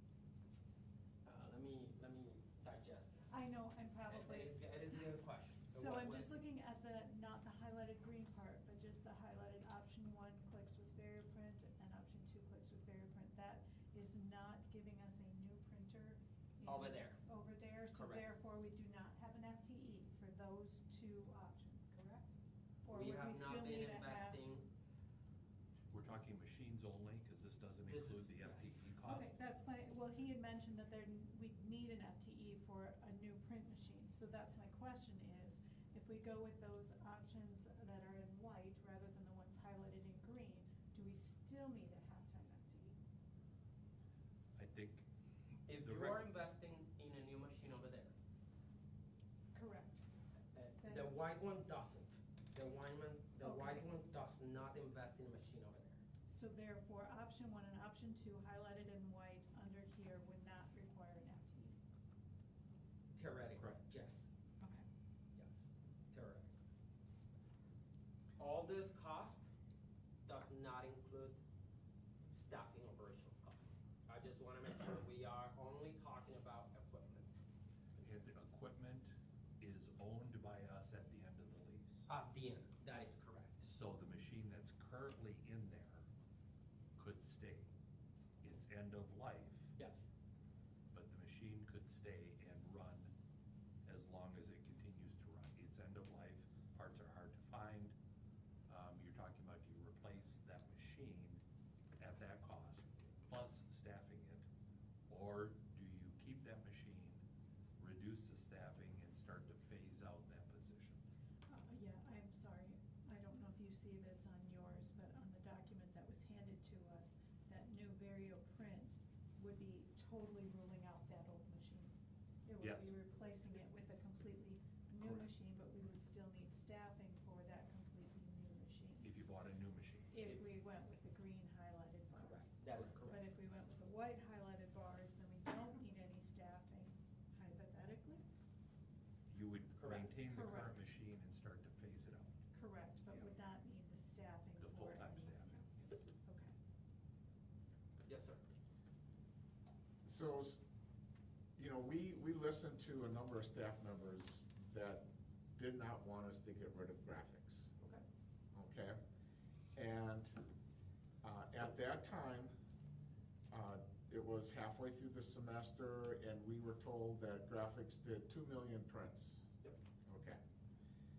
Uh, let me, let me digest this. I know, I'm It is, probably, it is a good question. so what- I'm what- just looking at the, not the highlighted green part, but just the highlighted option one clicks with VarioPrint and option two clicks with VarioPrint. That is not giving us a new printer. in- Over there. Over there, so Correct. therefore we do not have an FTE for those two options, correct? Or We would have still not been need to have- investing, We're talking machines only, cause this doesn't This is- include the yes. FTE cost. Okay, that's my, well, he had mentioned that there, we'd need an FTE for a new print machine, so that's my question is, if we go with those options that are in white rather than the ones highlighted in green, do we still need a halftime E? FTE? I think. if the you rec- are investing in a new machine over there, Correct. uh, the white one doesn't. The white one, the Okay. white one does not invest in a machine over there. So therefore, option one and option two highlighted in white under here would not require an E. FTE. Theoretically. Correct. Yes, Okay. yes, theoretically. All this cost does not include staffing operational costs. I just wanna make sure we are only talking about equipment. And equipment is owned by us at the end of the lease. At the end, that is correct. So the machine that's currently in there could stay. It's end of life, Yes. but the machine could stay and run as long as it continues to run. It's end of life, parts are hard to find. Um, you're talking about do you replace that machine at that cost, plus staffing it? Or do you keep that machine, reduce the staffing, and start to phase out that position? Uh, Yeah, I'm sorry, I don't know if you see this on yours, but on the document that was handed to us, that new Vario print would be totally ruling out that old machine. It would be Yes. replacing it with a completely new Correct. machine, but we would still need staffing for that completely new machine. If you bought a new machine? If we went with the green highlighted bars. Correct, that is But correct. if we went with the white highlighted bars, then we don't need any staffing hypothetically. You would Correct. maintain the current Correct. machine and start to phase it out. Correct, but would Yeah. not need the staffing The for full-time anything staffing, else. Okay. yeah. Yes, sir. So, s- you know, we, we listened to a number of staff members that did not want us to get rid of graphics, Okay. okay? And uh, at that time, uh, it was halfway through the semester, and we were told that graphics did two million prints.